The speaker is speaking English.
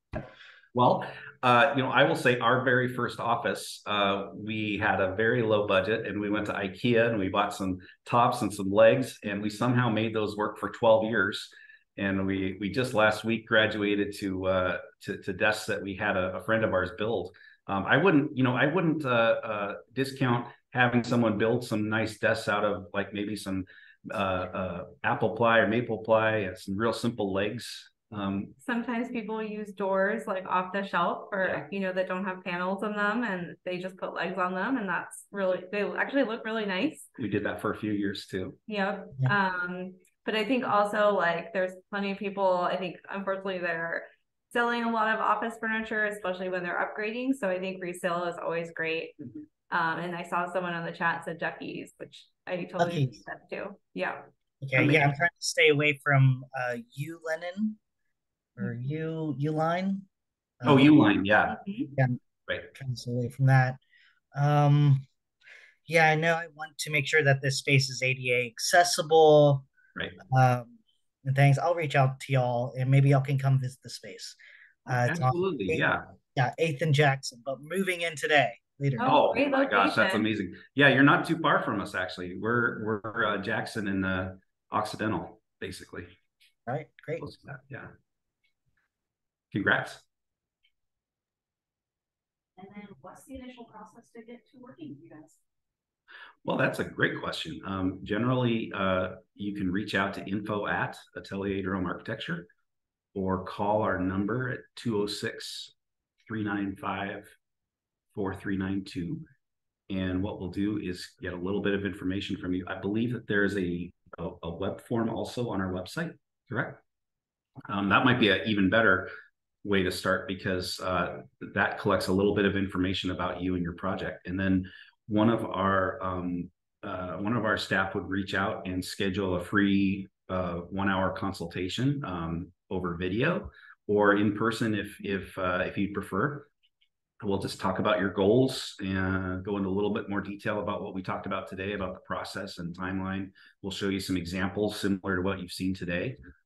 Well, uh, you know, I will say our very first office, uh, we had a very low budget and we went to IKEA and we bought some tops and some legs and we somehow made those work for 12 years. And we we just last week graduated to uh, to, to desks that we had a, a friend of ours build. Um, I wouldn't, you know, I wouldn't uh, uh, discount having someone build some nice desks out of like maybe some uh, apple ply or maple ply, some real simple legs. Um, Sometimes people use doors like off the shelf or yeah. you know that don't have panels in them, and they just put legs on them, and that's really they actually look really nice. We did that for a few years too. Yep. Yeah. Um, but I think also like there's plenty of people. I think unfortunately they're selling a lot of office furniture, especially when they're upgrading. So I think resale is always great. Mm-hmm. Um, and I saw someone on the chat said Duckies, which I totally okay. that too. Yeah. Okay. I mean, yeah, I'm trying to stay away from uh, U Lennon or U Uline. Um, oh, Uline, yeah. Yeah, right. Trying away from that. Um, yeah, I know. I want to make sure that this space is ADA accessible. Right. Um, and things. I'll reach out to y'all, and maybe y'all can come visit the space. Uh, Absolutely, eighth, yeah. Yeah, Eighth and Jackson, but moving in today later. Oh, oh my gosh, that's amazing. Yeah, you're not too far from us. Actually, we're we're uh, Jackson and the Occidental, basically. All right, great. Yeah. Congrats. And then what's the initial process to get to working with you guys? Well, that's a great question. Um, generally, uh, you can reach out to info at Atelier Drome Architecture or call our number at 206 395 4392. And what we'll do is get a little bit of information from you. I believe that there's a, a, a web form also on our website, correct? Um, that might be an even better way to start because uh, that collects a little bit of information about you and your project. And then one of our um, uh, one of our staff would reach out and schedule a free uh, one hour consultation um, over video or in person if if uh, if you'd prefer. We'll just talk about your goals and go into a little bit more detail about what we talked about today about the process and timeline. We'll show you some examples similar to what you've seen today.